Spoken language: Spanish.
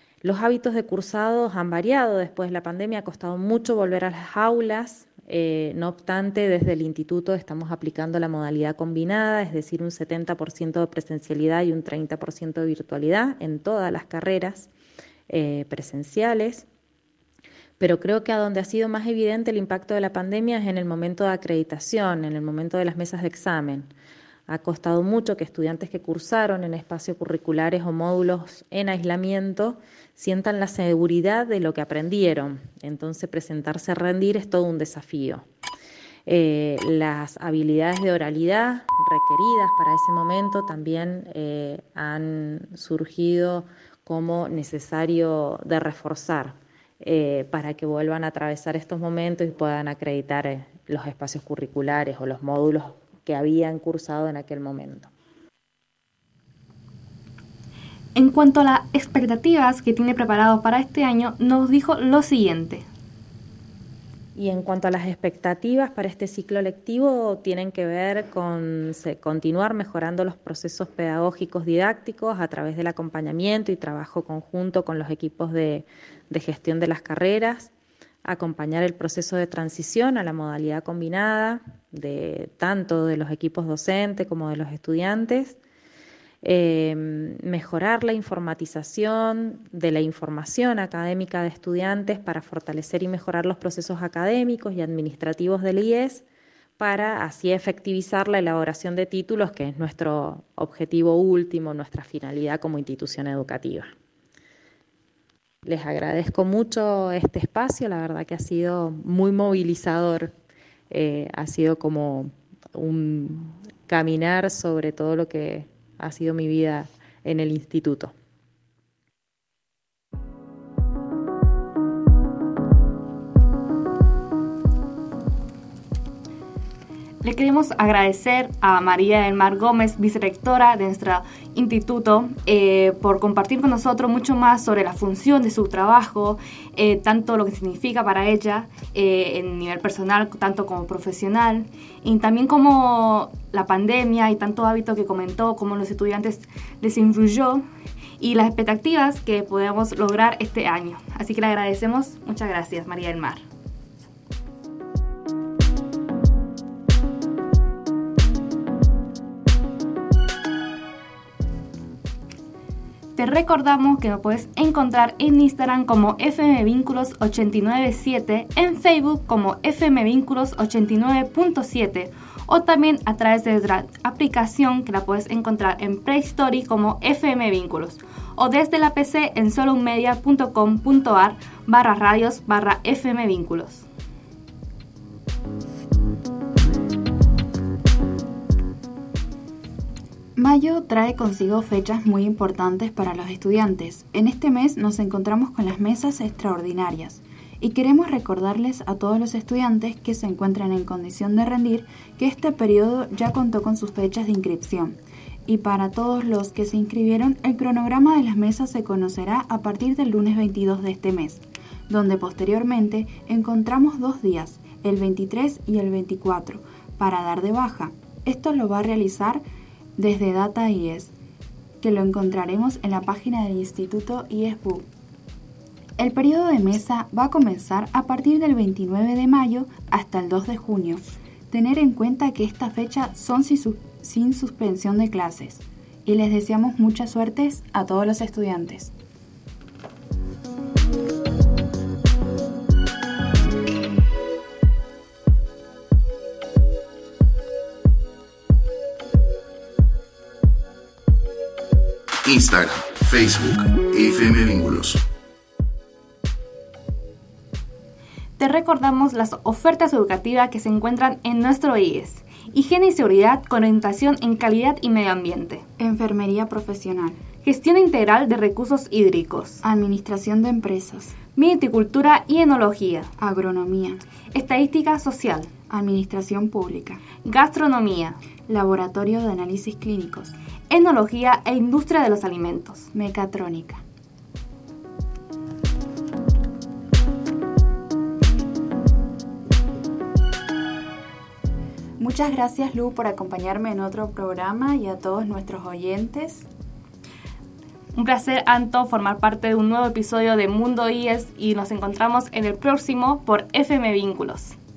Los hábitos de cursados han variado después de la pandemia, ha costado mucho volver a las aulas, eh, no obstante, desde el instituto estamos aplicando la modalidad combinada, es decir, un 70% de presencialidad y un 30% de virtualidad en todas las carreras eh, presenciales. Pero creo que a donde ha sido más evidente el impacto de la pandemia es en el momento de acreditación, en el momento de las mesas de examen. Ha costado mucho que estudiantes que cursaron en espacios curriculares o módulos en aislamiento sientan la seguridad de lo que aprendieron. Entonces presentarse a rendir es todo un desafío. Eh, las habilidades de oralidad requeridas para ese momento también eh, han surgido como necesario de reforzar eh, para que vuelvan a atravesar estos momentos y puedan acreditar los espacios curriculares o los módulos que habían cursado en aquel momento. En cuanto a las expectativas que tiene preparado para este año, nos dijo lo siguiente. Y en cuanto a las expectativas para este ciclo lectivo, tienen que ver con continuar mejorando los procesos pedagógicos didácticos a través del acompañamiento y trabajo conjunto con los equipos de, de gestión de las carreras, acompañar el proceso de transición a la modalidad combinada de tanto de los equipos docentes como de los estudiantes, eh, mejorar la informatización de la información académica de estudiantes para fortalecer y mejorar los procesos académicos y administrativos del IES para así efectivizar la elaboración de títulos, que es nuestro objetivo último, nuestra finalidad como institución educativa. Les agradezco mucho este espacio, la verdad que ha sido muy movilizador, eh, ha sido como un caminar sobre todo lo que ha sido mi vida en el instituto. Le queremos agradecer a María del Mar Gómez, vicerectora de nuestro instituto, eh, por compartir con nosotros mucho más sobre la función de su trabajo, eh, tanto lo que significa para ella eh, en nivel personal, tanto como profesional, y también como la pandemia y tanto hábito que comentó, cómo los estudiantes les influyó y las expectativas que podemos lograr este año. Así que le agradecemos. Muchas gracias, María del Mar. Te recordamos que nos puedes encontrar en Instagram como fmvínculos897, en Facebook como fmvínculos89.7 o también a través de la aplicación que la puedes encontrar en Play Store como FM Vínculos o desde la PC en solounmedia.com.ar barra radios barra FM Vínculos. Mayo trae consigo fechas muy importantes para los estudiantes. En este mes nos encontramos con las mesas extraordinarias y queremos recordarles a todos los estudiantes que se encuentran en condición de rendir que este periodo ya contó con sus fechas de inscripción. Y para todos los que se inscribieron, el cronograma de las mesas se conocerá a partir del lunes 22 de este mes, donde posteriormente encontramos dos días, el 23 y el 24, para dar de baja. Esto lo va a realizar desde Data IES, que lo encontraremos en la página del Instituto IESBU. El periodo de mesa va a comenzar a partir del 29 de mayo hasta el 2 de junio. Tener en cuenta que esta fecha son sin suspensión de clases y les deseamos mucha suerte a todos los estudiantes. Instagram, Facebook, FM Vínculos. Te recordamos las ofertas educativas que se encuentran en nuestro IES. Higiene y seguridad con orientación en calidad y medio ambiente. Enfermería profesional. Gestión integral de recursos hídricos. Administración de empresas. Viticultura y enología. Agronomía. Estadística social. Administración Pública, Gastronomía, Laboratorio de Análisis Clínicos, Enología e Industria de los Alimentos. Mecatrónica. Muchas gracias Lu por acompañarme en otro programa y a todos nuestros oyentes. Un placer, Anto, formar parte de un nuevo episodio de Mundo IES y nos encontramos en el próximo por FM Vínculos.